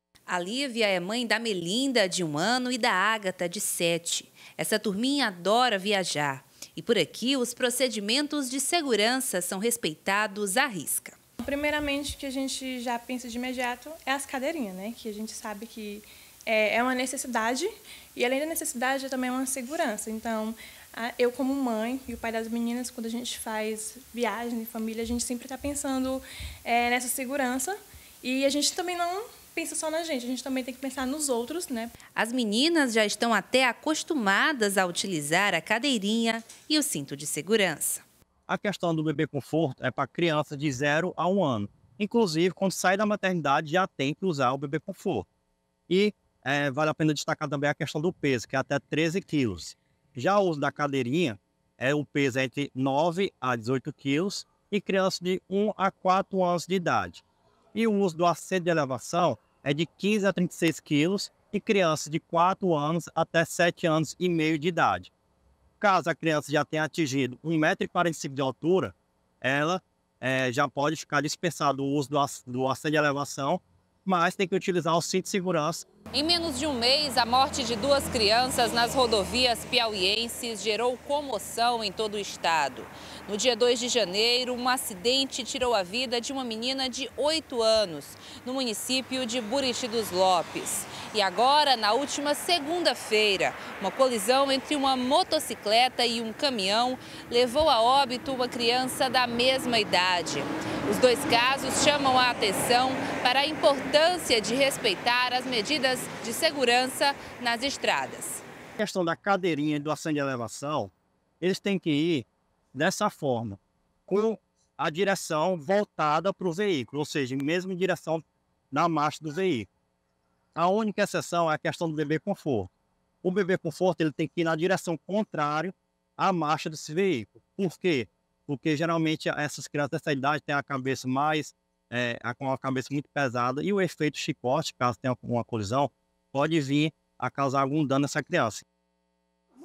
A Lívia é mãe da Melinda, de um ano, e da Ágata, de sete. Essa turminha adora viajar. E por aqui, os procedimentos de segurança são respeitados à risca. Primeiramente, que a gente já pensa de imediato é as cadeirinhas, né? Que a gente sabe que é, é uma necessidade e além da necessidade é também uma segurança. Então, eu como mãe e o pai das meninas, quando a gente faz viagem de família, a gente sempre está pensando é, nessa segurança e a gente também não pensa só na gente, a gente também tem que pensar nos outros, né? As meninas já estão até acostumadas a utilizar a cadeirinha e o cinto de segurança. A questão do bebê conforto é para crianças de 0 a 1 ano. Inclusive, quando sai da maternidade, já tem que usar o bebê conforto. E é, vale a pena destacar também a questão do peso, que é até 13 quilos. Já o uso da cadeirinha, é o peso é entre 9 a 18 quilos e crianças de 1 a 4 anos de idade. E o uso do assento de elevação é de 15 a 36 quilos e crianças de 4 anos até 7 anos e meio de idade. Caso a criança já tenha atingido 1,45m de altura, ela é, já pode ficar dispensada o uso do, do de elevação, mas tem que utilizar o cinto de segurança em menos de um mês, a morte de duas crianças nas rodovias piauienses gerou comoção em todo o estado. No dia 2 de janeiro, um acidente tirou a vida de uma menina de 8 anos, no município de Buriti dos Lopes. E agora, na última segunda-feira, uma colisão entre uma motocicleta e um caminhão levou a óbito uma criança da mesma idade. Os dois casos chamam a atenção para a importância de respeitar as medidas de segurança nas estradas. A questão da cadeirinha e do assento de elevação, eles têm que ir dessa forma, com a direção voltada para o veículo, ou seja, mesmo em direção da marcha do veículo. A única exceção é a questão do bebê conforto. O bebê conforto ele tem que ir na direção contrária à marcha desse veículo. Por quê? porque geralmente essas crianças dessa idade têm a cabeça mais, é, com a cabeça muito pesada e o efeito chicote, caso tenha uma colisão, pode vir a causar algum dano nessa criança.